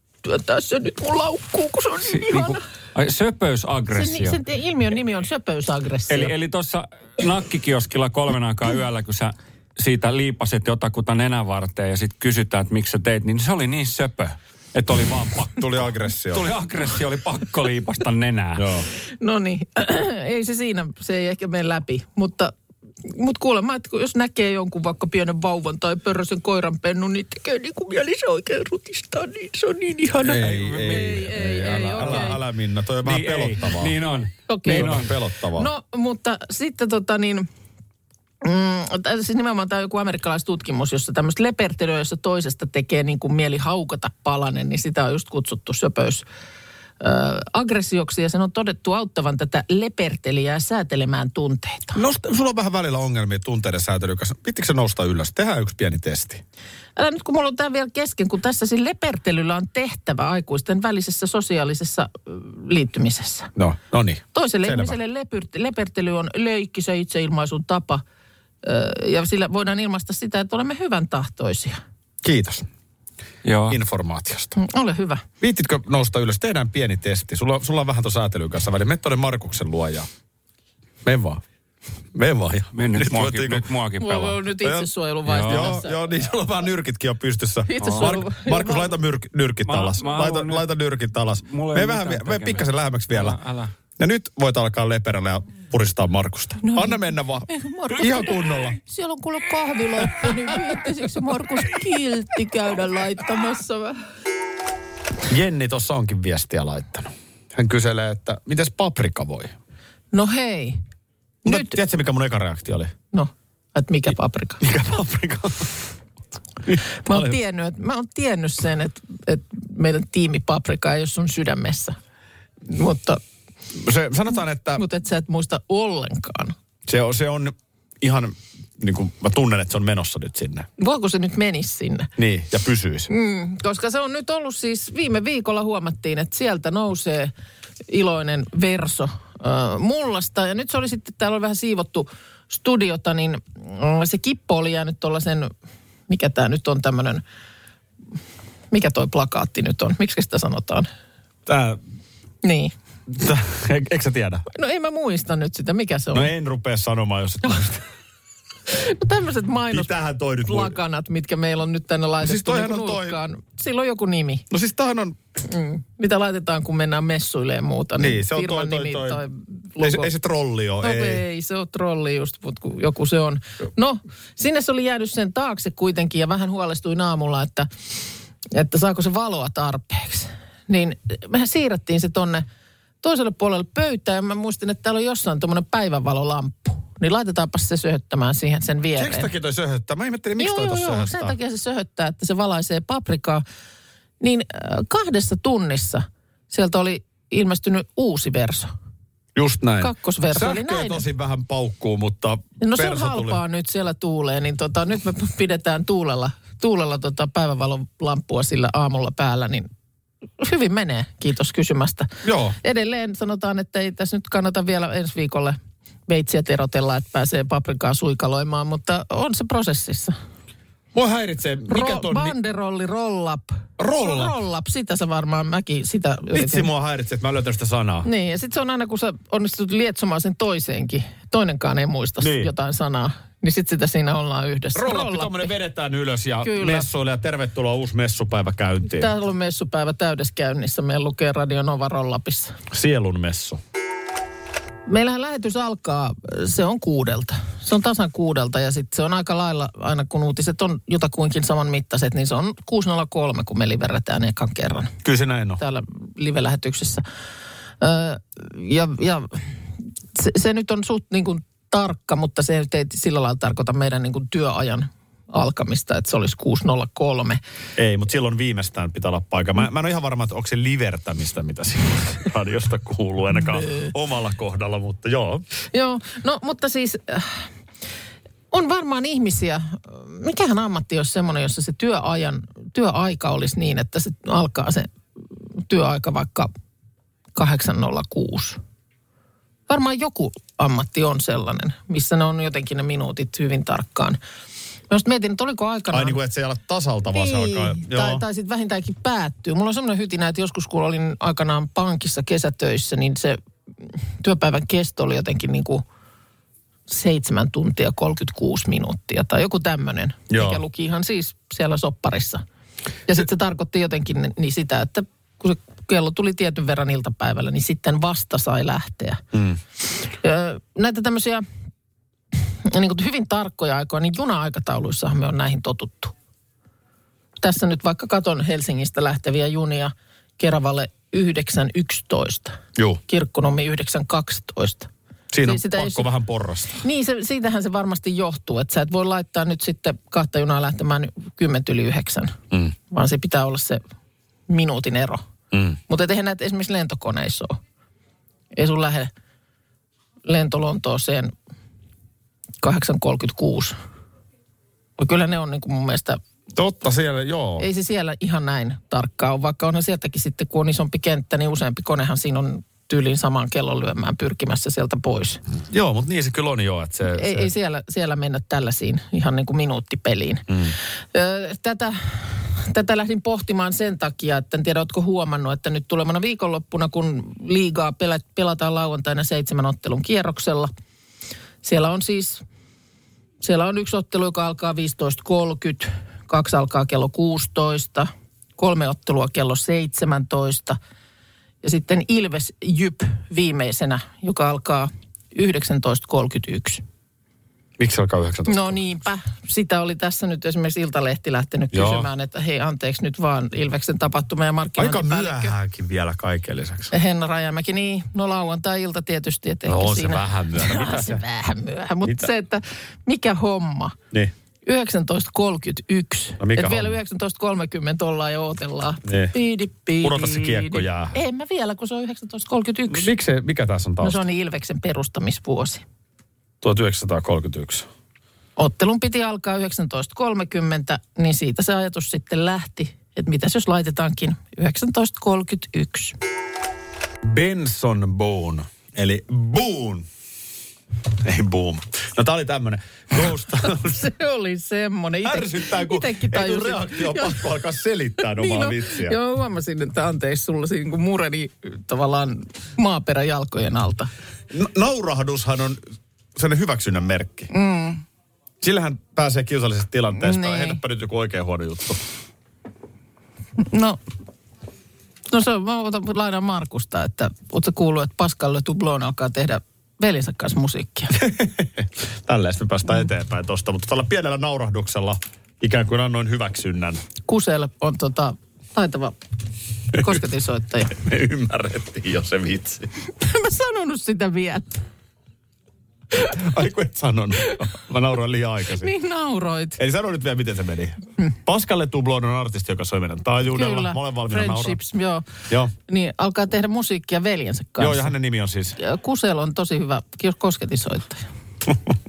työntää se nyt mun laukkuun, kun se on niin ihana. Niinku, ai, söpöysaggressio. sen, sen te- ilmiön nimi on söpöysaggressio. Eli, eli tuossa nakkikioskilla kolmen aikaa Mm. yöllä, kun sä siitä liipaset jotakuta nenän varteen ja sitten kysytään, että miksi sä teit, niin se oli niin söpö, että oli vaan pakko. Tuli aggressio. Tuli aggressio, oli pakko liipasta nenää. Joo. No niin, ei se siinä, se ei ehkä mene läpi, mutta mutta kuulemma, että kun jos näkee jonkun vaikka pienen vauvan tai pörrösen koiran pennun, niin tekee niin kuin mieli se oikein rutistaa, niin se on niin ihana. Ei, ei, ei, ei, ei, älä, okei. älä, älä Minna, toi on vähän Niin ei, pelottavaa. Niin on. Okei. Toi on vähän pelottavaa. No, mutta sitten tota niin, mm, tää- siis nimenomaan tämä on joku amerikkalaistutkimus, jossa tämmöistä lepertelyä, jossa toisesta tekee niin kuin mieli haukata palanen, niin sitä on just kutsuttu söpöys ö, aggressioksi ja sen on todettu auttavan tätä lepertelijää säätelemään tunteita. Nosta, sulla on vähän välillä ongelmia tunteiden säätelyn kanssa. Pittikö se nousta ylös? Tehdään yksi pieni testi. Älä nyt, kun mulla on tämä vielä kesken, kun tässä siis lepertelyllä on tehtävä aikuisten välisessä sosiaalisessa ö, liittymisessä. No, no niin. Toiselle Selvä. ihmiselle lepyrt, lepertely on leikkisä itseilmaisun tapa, ö, ja sillä voidaan ilmaista sitä, että olemme hyvän tahtoisia. Kiitos Joo. informaatiosta. Mm, Ole hyvä. Viittitkö nousta ylös? Tehdään pieni testi. Sulla, sulla on vähän tuon säätelyn kanssa väliä. Mene tuonne Markuksen luo ja... Men vaan. Men vaan. ja- niinku- Nyt, nyt, muakin, voitiin- nyt muakin Mulla pelaa. on nyt itsesuojeluvaihto Niin Joo, tässä. joo, niin sulla on vähän nyrkitkin jo pystyssä. Itse sulla on- Mark, Markus, laita myrk, nyrkit Mä- alas. mä laita, haluan nyt- laita nyrkit alas. Mulla ei Me ole vähän, me mitään tekemistä. pikkasen lähemmäksi vielä. Älä, älä. Ja nyt voit alkaa leperällä ja puristaa Markusta. No, Anna mennä vaan. niin. Markus- Ihan kunnolla. Siellä on kuule kahviloppu, niin viittisikö Markus kiltti käydä laittamassa vähän? Jenni tuossa onkin viestiä laittanut. Hän kyselee, että mites paprika voi? No hei. No, Nyt. tiedätkö, mikä mun eka reaktio oli? No, että mikä paprika? Mikä paprika? Mä oon tiennyt, että, mä oon tiennyt sen, että, että meidän tiimi Paprika ei ole sun sydämessä. Mutta, Se, sanotaan, että mutta et sä et muista ollenkaan. se on, se on ihan, niin kuin mä tunnen, että se on menossa nyt sinne. Voiko se nyt meni sinne? Niin, ja pysyisi. Mm, koska se on nyt ollut siis, viime viikolla huomattiin, että sieltä nousee iloinen verso äh, mullasta. Ja nyt se oli sitten, täällä oli vähän siivottu studiota, niin mm, se kippo oli jäänyt tuollaisen, mikä tämä nyt on tämmöinen, mikä toi plakaatti nyt on, miksi sitä sanotaan? Tää, Niin. tää, eikö sä tiedä? No en mä muista nyt sitä, mikä se on. No No, en rupea sanomaan, jos et muista. no tämmöiset mainos... Mitähän toi nyt voi? Lakanat, mitkä meillä on nyt tänne laitettu Siis toihan niinku on toi- nurkkaan. Sillä on joku nimi, No siis tämähän on, mm. mitä laitetaan, kun mennään messuille ja muuta. Niin, se on firman toi- toi- nimi toi- tai ei se, logo. ei se trolli ole, No ei. ei. ei, se on trolli just, mutta kun joku se on. No, sinne se oli jäänyt sen taakse kuitenkin ja vähän huolestuin aamulla, että, että saako se valoa tarpeeksi. Niin mehän siirrettiin se tonne toiselle puolelle pöytää ja mä muistin, että täällä on jossain tuommoinen päivänvalolamppu. Niin laitetaanpa se söhöttämään siihen sen viereen. Sen takia toi söhöttää. Mä ihmettelin, miksi toi joo, tuossa joo, joo. Sen söhöttää. takia se söhöttää, että se valaisee paprikaa. Niin äh, kahdessa tunnissa sieltä oli ilmestynyt uusi verso. Just näin. Kakkosverso oli Sähköä näin. tosi vähän paukkuu, mutta No se on perso tuli. halpaa nyt, siellä tuulee, niin tota, nyt me pidetään tuulella, tuulella tota päivävalon lamppua sillä aamulla päällä, niin hyvin menee, kiitos kysymästä. Joo. Edelleen sanotaan, että ei tässä nyt kannata vielä ensi viikolle veitsiä terotella, että pääsee paprikaa suikaloimaan, mutta on se prosessissa. Mua häiritsee, mikä Ro- ton... ni- banderolli, rollap. Rollap? Rollap, sitä sä varmaan mäkin, sitä Vitsi yritin. mua häiritsee, että mä en löytänyt sitä sanaa. Niin, ja sitten se on aina, kun sä onnistut lietsomaan sen toiseenkin, toinenkaan ei muista Niin. niin. jotain sanaa, niin sitten sitä siinä ollaan yhdessä. Rollappi, Rollappi. tuommoinen vedetään ylös ja Kyllä. messuille ja tervetuloa uusi messupäivä käyntiin. Täällä on messupäivä täydessä käynnissä. Meillä lukee Radio Nova Rollapissa. Sielun messu. Meillähän lähetys alkaa, se on kuudelta. Se on tasan kuudelta ja sitten se on aika lailla, aina kun uutiset on jotakuinkin saman mittaiset, niin se on 6.03, kun me liverätään ekan kerran. Kyllä se näin on. täällä live-lähetyksessä. Öö, ja ja se, se nyt on suht niin kuin tarkka, mutta se nyt ei sillä lailla tarkoita meidän niin kuin työajan alkamista, että se olisi 6.03. Ei, mutta silloin viimeistään pitää olla paikka. Mä, mä en ole ihan varma, että onko se livertämistä, mitä siinä radiosta kuuluu ainakaan Niin. omalla kohdalla, mutta joo. Joo, no mutta siis äh, on varmaan ihmisiä, mikähän ammatti olisi semmoinen, jossa se työajan, työaika olisi niin, että se alkaa se työaika vaikka 8.06. Varmaan joku ammatti on sellainen, missä ne on jotenkin ne minuutit hyvin tarkkaan. Mä just mietin, että oliko aikana... Ai niin kuin, että se ei ole tasalta, vaan se alkaa. Niin, Joo. tai, tai sitten vähintäänkin päättyy. Mulla on semmoinen hytinä, että joskus kun olin aikanaan pankissa kesätöissä, niin se työpäivän kesto oli jotenkin niin kuin 7 tuntia 36 minuuttia tai joku tämmöinen, Joo. mikä luki ihan siis siellä sopparissa. Ja sitten se tarkoitti jotenkin ni- niin sitä, että kun se kello tuli tietyn verran iltapäivällä, niin sitten vasta sai lähteä. Mm. Näitä tämmöisiä niin kuin hyvin tarkkoja aikoja, niin juna-aikatauluissahan me on näihin totuttu tässä nyt vaikka katon Helsingistä lähteviä junia Keravalle 9.11, Joo. kirkkonommi 9.12. Siinä on Siis sitä ei pakko sy- vähän porrasta. Niin, se, siitähän se varmasti johtuu, että sä et voi laittaa nyt sitten kahta junaa lähtemään 10 yli 9, mm. vaan se pitää olla se minuutin ero. Mm. Mutta eihän näitä esimerkiksi lentokoneissa ole. Ei sun lähde lento Lontooseen 8.36. No Kyllä ne on niin kuin mun mielestä Totta siellä, joo. ei se siellä ihan näin tarkkaa ole, vaikka onhan sieltäkin sitten, kun on isompi kenttä, niin useampi konehan siinä on tyyliin samaan kellon lyömään pyrkimässä sieltä pois. Joo, mutta niin se kyllä on joo, että se... Ei, se... ei siellä, siellä mennä tällaisiin ihan niin kuin minuuttipeliin. Mm. Tätä, tätä lähdin pohtimaan sen takia, että en tiedä, ootko huomannut, että nyt tulevana viikonloppuna, kun liigaa pela- pelataan lauantaina seitsemän ottelun kierroksella, siellä on siis siellä on yksi ottelu, joka alkaa 15.30, kaksi alkaa kello 16, kolme ottelua kello 17 ja sitten Ilves Jyp viimeisenä, joka alkaa 19.31. Miksi se alkaa 19? No niinpä, sitä oli tässä nyt esimerkiksi Iltalehti lähtenyt Joo. Joo. kysymään, että hei anteeksi nyt vaan Ilveksen tapahtuma ja Aika markkinointipäällikkö. myöhäänkin vielä kaiken lisäksi. Henna Rajamäki, niin, no lauantai-ilta tietysti, että No ehkä on se siinä... vähän myöhä. Mitä on se- se vähän myöhä, mutta Mitä? se, että mikä homma. Niin. 19.31. No mikä Et vielä homma? 19.30 ollaan ja ootellaan. Niin. Piidi, piidi. Pudota se kiekko jäähän. Ei mä vielä, kun se on 19.31. Miksi, se- mikä tässä on No taas? se on Ilveksen perustamisvuosi. 1931. Ottelun piti alkaa 19.30, niin siitä se ajatus sitten lähti, että mitäs jos laitetaankin 19.31. Benson Boone, eli Boone. Ei boom. No tää oli tämmönen. Ghost Se oli semmoinen. Ite- ärsyttää, kun itekin ei tuu tajusin. reaktio, on Joo. Niin pakko alkaa selittää omaa on. vitsiä. Joo, huomasin, että anteeksi, sulla siinä kun mureni tavallaan maaperä jalkojen alta. N- Naurahdushan on sellainen hyväksynnän merkki. Mm. Sillähän pääsee kiusallisesta tilanteesta. Niin. Niin. Heitäpä nyt joku oikein huono juttu. No, no se on, mä otan, lainaan Markusta, että ootko kuullut, että Pascal Le Toublon alkaa tehdä velinsä kanssa musiikkia. Tälleen me päästään eteenpäin tosta. Mutta tällä pienellä naurahduksella ikään kuin annoin hyväksynnän. Kusel on tota, taitava kosketinsoittaja. Me ymmärrettiin jo se vitsi. En mä sanonut sitä vielä. Ai kun et sanonut. Mä nauroin liian aikaisin. Niin nauroit. Eli sano nyt vielä, miten se meni. Paskalle Tublon on artisti, joka soi meidän taajuudella. Kyllä. Mä olen valmiina nauraa. Friendships, joo. Joo. Niin alkaa tehdä musiikkia veljensä kanssa. Joo, ja hänen nimi on siis... Ja Kusel on tosi hyvä ki- kosketisoittaja.